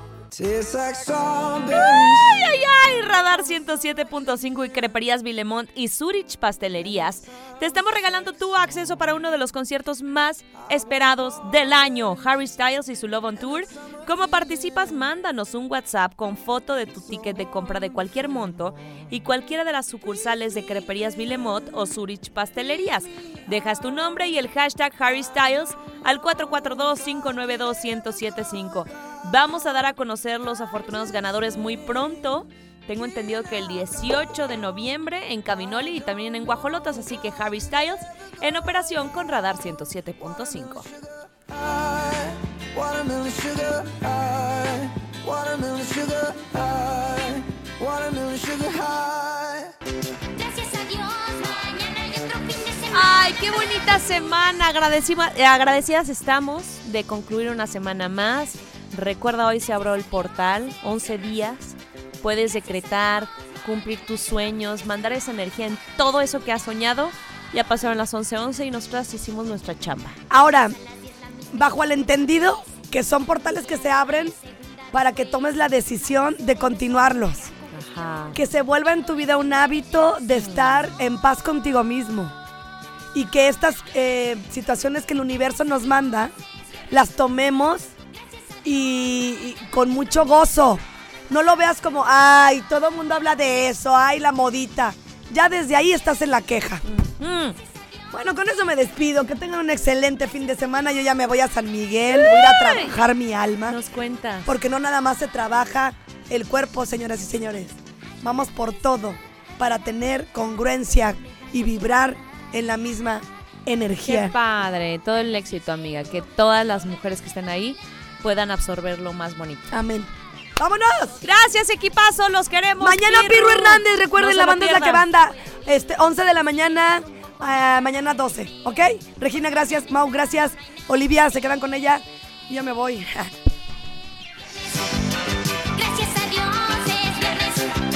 ¡Ay, ay, ay! Radar 107.5 y Creperías Vilemont y Zurich Pastelerías. Te estamos regalando tu acceso para uno de los conciertos más esperados del año, Harry Styles y su Love on Tour. ¿Cómo participas? Mándanos un WhatsApp con foto de tu ticket de compra de cualquier monto y cualquiera de las sucursales de Creperías Vilemont o Zurich Pastelerías. Dejas tu nombre y el hashtag Harry Styles al 442-592-1075. Vamos a dar a conocer los afortunados ganadores muy pronto. Tengo entendido que el 18 de noviembre en Caminoli y también en Guajolotas, así que Harry Styles en operación con Radar 107.5. Watermelon sugar high. Watermelon sugar high. Watermelon sugar high. Gracias a Dios, mañana hay otro fin de semana. ¡Ay, qué bonita semana! Agradecima- agradecidas estamos de concluir una semana más. Recuerda, hoy se abrió el portal, 11 días. Puedes decretar, cumplir tus sueños, mandar esa energía en todo eso que has soñado. Ya pasaron las 11:11 y nosotras hicimos nuestra chamba. Ahora, bajo el entendido que son portales que se abren para que tomes la decisión de continuarlos. Ajá. Que se vuelva en tu vida un hábito de estar en paz contigo mismo. Y que estas eh, situaciones que el universo nos manda, las tomemos y, y con mucho gozo. No lo veas como, ay, todo el mundo habla de eso, ay, la modita. Ya desde ahí estás en la queja. Mm. Bueno, con eso me despido. Que tengan un excelente fin de semana. Yo ya me voy a San Miguel. Voy a trabajar mi alma. Nos cuentas. Porque no nada más se trabaja el cuerpo, señoras y señores. Vamos por todo para tener congruencia y vibrar en la misma Qué energía. padre, todo el éxito, amiga. Que todas las mujeres que estén ahí puedan absorber lo más bonito. Amén. ¡Vámonos! Gracias, equipazo, los queremos. Mañana. Pirro Hernández, recuerden, No la banda es la que banda. Este, 11 de la mañana, ah, mañana 12, ¿ok? Regina, gracias. Mau, gracias. Olivia, se quedan con ella. Y yo me voy. Gracias a Dios es viernes.